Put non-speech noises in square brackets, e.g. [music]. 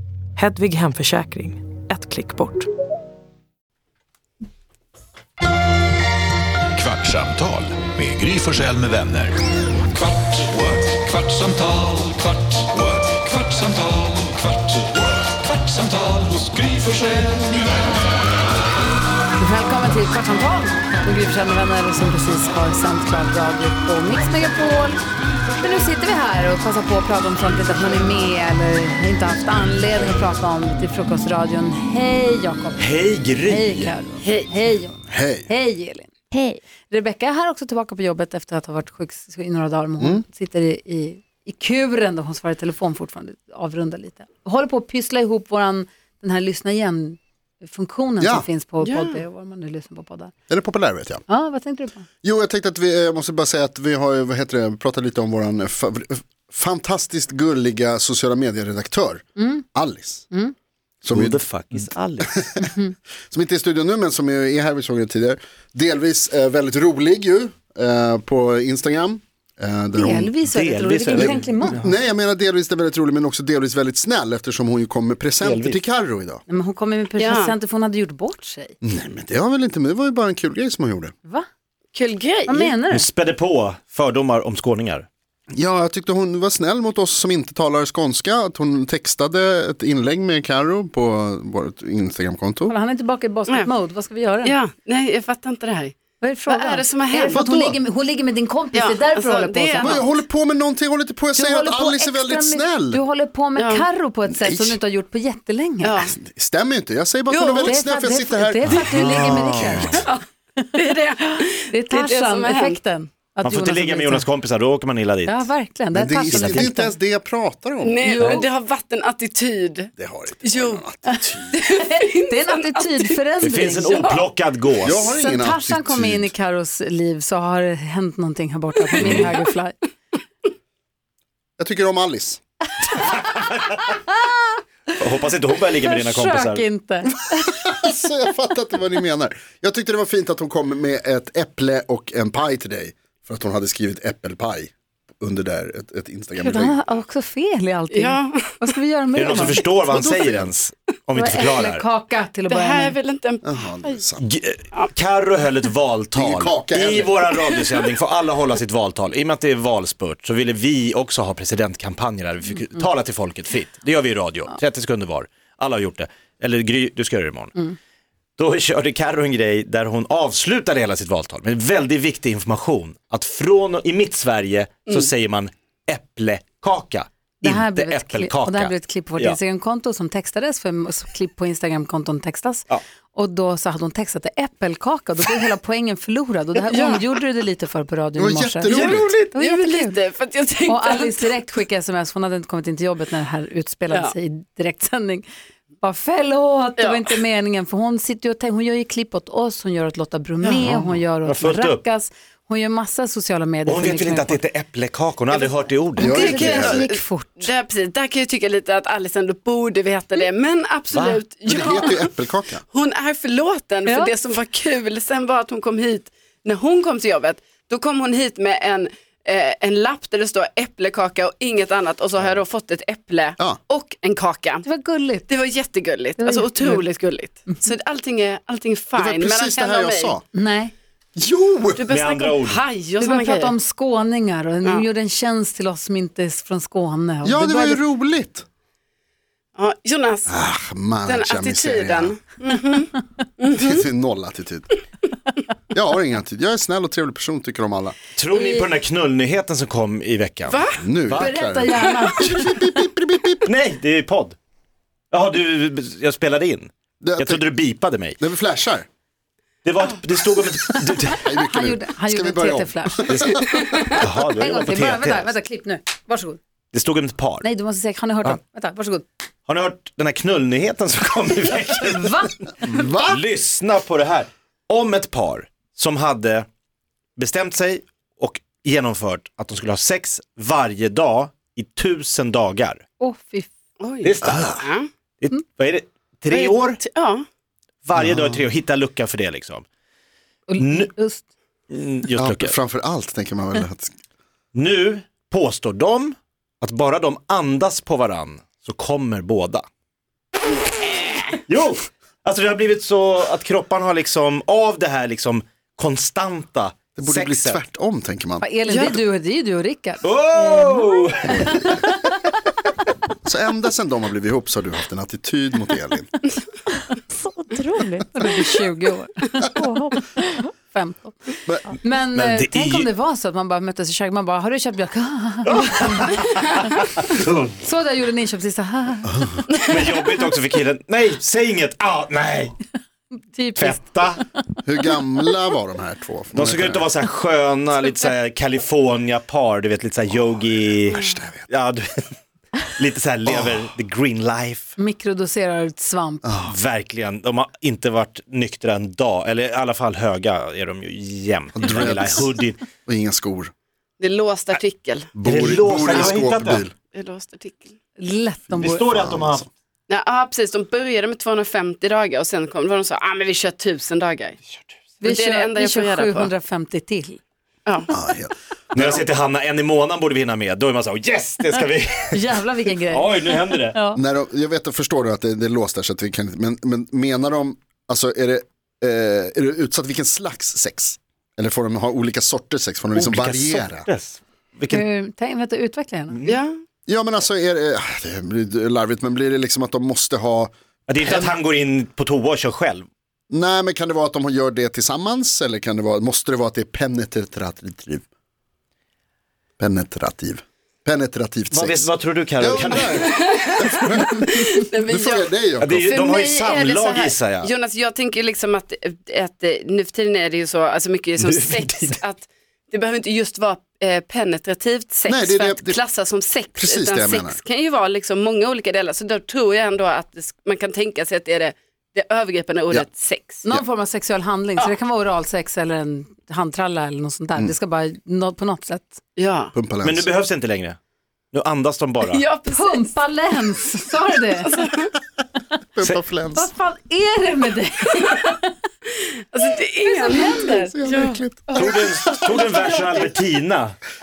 Hedvig hemförsäkring, ett klick bort. Kvartsamtal med Gry Forssell med vänner. Kvart, what? kvartsamtal, kvart, what? kvartsamtal, kvart, what? kvartsamtal hos Gry Forssell med vänner. Välkommen till Kvartsamtal med Gry Forssell med vänner som precis har sänt klart radio på Mix Megapol. Men nu sitter vi här och passar på att prata om sånt, lite att man är med eller inte haft anledning att prata om till frukostradion. Hej Jakob! Hej Gry! Hej Carro! Hej! Hej Jonas! Hej. Hej Elin! Hej! Rebecka är här också tillbaka på jobbet efter att ha varit sjuk i några dagar. Men hon Mm. sitter i, i, i kuren då hon svarar i telefon fortfarande, avrundar lite. Håller på att pyssla ihop våran, den här lyssna igen-funktionen Ja. som finns på Podplay och var man nu lyssnar på poddar. Är det populär vet jag? Ja, vad tänkte du på? Jo, jag tänkte att vi, jag måste bara säga att vi har, ju- vad heter det, pratat lite om våran favor- fantastiskt gulliga sociala medieredaktör, Alice. Som, Who ju, the fuck is Alice? som inte är i studion nu men som ju är här, vi såg henne tidigare. Delvis eh, väldigt rolig ju, eh, på Instagram. Eh, där hon- Delvis väldigt roligt. Delvis Vilken är det- komplimang. Nej, Nej, jag menar delvis det är väldigt rolig men också delvis väldigt snäll eftersom hon ju kom med presenter Delvis. till Carro idag. men hon kommer med presenter för hon hade gjort bort sig. Mm. Nej, men det har väl inte, men det var ju bara en kul grej som hon gjorde. Va? Kul grej. Vad menar du? Hon spädde på fördomar om skåningar. Ja, jag tyckte hon var snäll mot oss som inte talar skånska. Att hon textade ett inlägg med Karo på vårt Instagramkonto. Kolla, Han är tillbaka i basket Nej. mode. Vad ska vi göra? Ja, nej jag fattar inte det här. Vad är frågan? Vad är det som har hänt? Är det för att hon, Vadå? ligger med, hon ligger med din kompis, Ja, det är därför alltså, hon håller på det så. är- Vad, jag håller på med någonting, jag håller inte på. Jag Du säger håller att på Alice är extra väldigt med- snäll. Du håller på med Ja. Carro på ett sätt Nej. som du inte har gjort på jättelänge. Ja, Det stämmer ju inte. Jag säger bara att Jo, hon är Det väldigt är för snäll att- för jag det- Det sitter är här. för att du ligger med Rickard. [laughs] det är det. Det är det som har hänt. Tarzan-effekten. Att Man får inte ligga med Jonas kompisar, då åker man illa dit. Ja, verkligen. Det Men är det, är, det är inte Tarzan-effekten. ens det jag pratar om. Nej, men det har varit en attityd. Det har inte. Jo, [laughs] Det är en Det attitydförändring. finns en oplockad Jag gås. har Sen ingen Tarzan attityd. kom in i Karos liv så har det hänt någonting här borta på Mm. min högerfly. Jag tycker om Alice. [laughs] Jag hoppas inte hon börjar ligga med dina kompisar. Försök inte. Alltså, jag fattar inte vad ni menar. Jag tyckte det var fint att hon kom med ett äpple och en paj till dig. För att hon hade skrivit äppelpaj under där ett, ett Instagram-inlägg. Han har också fel i allting. ja. Vad ska vi göra med Är det någon som honom? förstår vad han säger ens? Om vi inte förklarar. Äppelkaka till att det här börja är med. väl inte en... Jaha, det är sant. G- Carro höll ett Det är ju valtal. kaka I heller. våran radiosändning får alla hålla sitt valtal. I och med att det är valspurt så ville vi också ha presidentkampanjer där vi fick Mm. tala till folket fritt. Det gör vi i radio, 30 sekunder var. Alla har gjort det. Eller Gry, du ska göra det imorgon. Mm. Då körde Carro en grej där hon avslutade hela sitt valtal med väldigt viktig information. Att från, i mitt Sverige så säger man äpplekaka, Mm. Det här inte blev ett klipp, och det här äppelkaka. blev ett klipp på vårt Ja. Instagramkonto som textades, för så klipp på Instagramkonton textas. Ja. Och då så hade hon textat det äppelkaka och då blev hela poängen förlorad. Och det här omgjorde du det lite för på Det radion var i morse. Det var jätteroligt. roligt. Det var Det var jättekul. lite, för att jag tänkte... Och Alice direkt skickade sms, hon hade inte kommit in till jobbet när det här utspelade Ja. sig i direktsändning. Bara förlåt, det var Ja. inte meningen. För hon, sitter ju och tänker, hon gör ju klipp åt oss, hon gör åt Lotta Bromé, hon gör har åt fullt upp. Maracas, hon gör massa sociala medier. Och hon för vet väl mycket inte att det mer heter äpplekaka, hon har aldrig hört det ordet. Jag är folk. inte Det heller. gick fort. Där, precis, där kan jag tycka lite att Alice ändå borde veta det, men absolut. Men det heter ju äppelkaka. Hon är förlåten Ja. för det som var kul sen var att hon kom hit, när hon kom till jobbet, då kom hon hit med en, eh, en lapp där det står äpplekaka och inget annat och så har jag då fått ett äpple Ja. och en kaka. Det var gulligt. Det var jättegulligt, var alltså jättegulligt. otroligt gulligt. Så allting är, allting är Det fine. var precis det henne här och jag mig, sa. Nej, Jo! Du började Med snacka andra om ord. haj och vi började sådana prata grejer. om skåningar och hon Ja. gjorde en tjänst till oss som inte är från Skåne. Och Ja, vi det var började- ju roligt. Ja, Jonas, Ah, man, den jag missar attityden. det. Det är noll attityd. Jag har ingen attityd. Jag är en snäll och trevlig person, tycker om alla. Tror ni på den här knullnyheten som kom i veckan? Va? Nu jäklar. Berätta gärna. Nej, det är podd. Jaha, du, jag spelade in. Det, Jag trodde du bipade mig. det är väl flashar. Det, var ett, det stod om ett... [laughs] Du, det, Det är mycket Han nu. gjorde, han Ska gjorde vi en börja om? TT-flash. jaha, du [laughs] har En gång jobbat på till, bara, vänta, TT. vänta, klipp nu. Varsågod. Det stod om ett par. Nej, du måste säga, har ni hört Ja. den? Vänta, varsågod. Har ni hört den här knullnyheten som kom i veckan? [laughs] Va? Va? Lyssna på det här. Om ett par som hade bestämt sig och genomfört att de skulle ha sex varje dag i tusen dagar. Åh, fy Oj. Det är starkt. Ja. Det Mm. är- Vad är det? Tre år? T- Ja. Varje dag i tre år. Hitta luckan för det liksom. Och Nu- Just. Mm, Just Ja, luckan. framför allt tänker man väl att Nu påstår de att bara de andas på varann så kommer båda. Jo, alltså det har blivit så att kropparna har liksom av det här liksom konstanta det borde bli sexet. tvärtom tänker man. Ja, Elin, det, är du, och- det är ju du och Rickard. Oh! Så ända sedan de har blivit ihop så har du haft en attityd mot Elin. Så otroligt. När du blir 20 [laughs] år. Påhopp. 15. Men, Men, Men eh, det är tänk om ju- det var så att man bara möttes i köket, man bara, har du köpt mjölk? [laughs] Mm. så där gjorde en inköpslista, Men jobbigt också för killen. Nej, säg inget. Ah, nej, [laughs] typiskt. tvätta. hur gamla var de här två? De såg ut att vara så här sköna, lite så här California-par, du vet lite så här yogi. Ja, du... Lite så här lever Ah. the green life. Mikrodoserar svamp. Verkligen, de har inte varit nyktra en dag, eller i alla fall höga är de ju jämt. Den där lilla hoodien. Och inga skor. Det är låst artikel. Bor, det i- låsa? bor i Jag har hittat den. skåpbil. Det är låst artikel. Lätt de Det bor. står det att de har haft Ja, ah, precis. De började med 250 dagar och sen kom det var de sa, ah, men vi kör 1000 dagar. Vi Men det är det kör, enda vi jag får kör reda på. 750 till. Mm. Ja. Ja, helt. När jag säger till Hanna, en i månaden borde vi hinna med, då är man så här, "Oh, yes, det ska vi. Jävlar vilken grej. [laughs] Oj, nu händer det. När de, jag vet, jag förstår du att det, det är låst där så att vi kan inte- men, men menar de, alltså är det, eh, är det utsatt vilken slags sex? Eller får de ha olika sorters sex? Får de liksom Olika variera? sorters. Vilken... Hur, Eh, tänk, vänta, utveckla Mm. gärna. Ja. Ja men alltså är det, det blir larvigt, men blir det liksom att de måste ha, Ja, Det är inte att han går in på toa och kör själv. nej men kan det vara att de gör det tillsammans eller kan det vara, måste det vara att det är penetrativ? Penetrativ. Penetrativt Vad, vet, sex. vad tror du Carro? Jag Kan- undrar, Nej, men du jag- frågar dig Ja, det Jakob. är ju- För de har ju mig är det så samlag här- gissar jag. Jonas, jag tänker liksom att, att eh, nu för tiden är det ju så, alltså mycket som Nu för sex, tiden. att det behöver inte just vara eh, penetrativt sex Nej, det är för det- att det- klassas som sex. Precis utan det jag sex menar. kan ju vara liksom många olika delar, så då tror jag ändå att det, sk- man kan tänka sig att det är det, det övergripande ordet sex. Någon form av sexuell handling, så det kan vara oralsex eller en handtralla eller något sånt Mm. där. Det ska bara nå- på något sätt. Ja, Pumpa Men nu läns. behövs det inte längre. Nu andas de bara. ja precis. Alltså, Pumpa läns, sa du det? [laughs] Pumpa fläns. Vad fan är det [laughs] med dig? Alltså, det är Vad händer? Så jävla äckligt. Tog den, tog den värsta Albertina.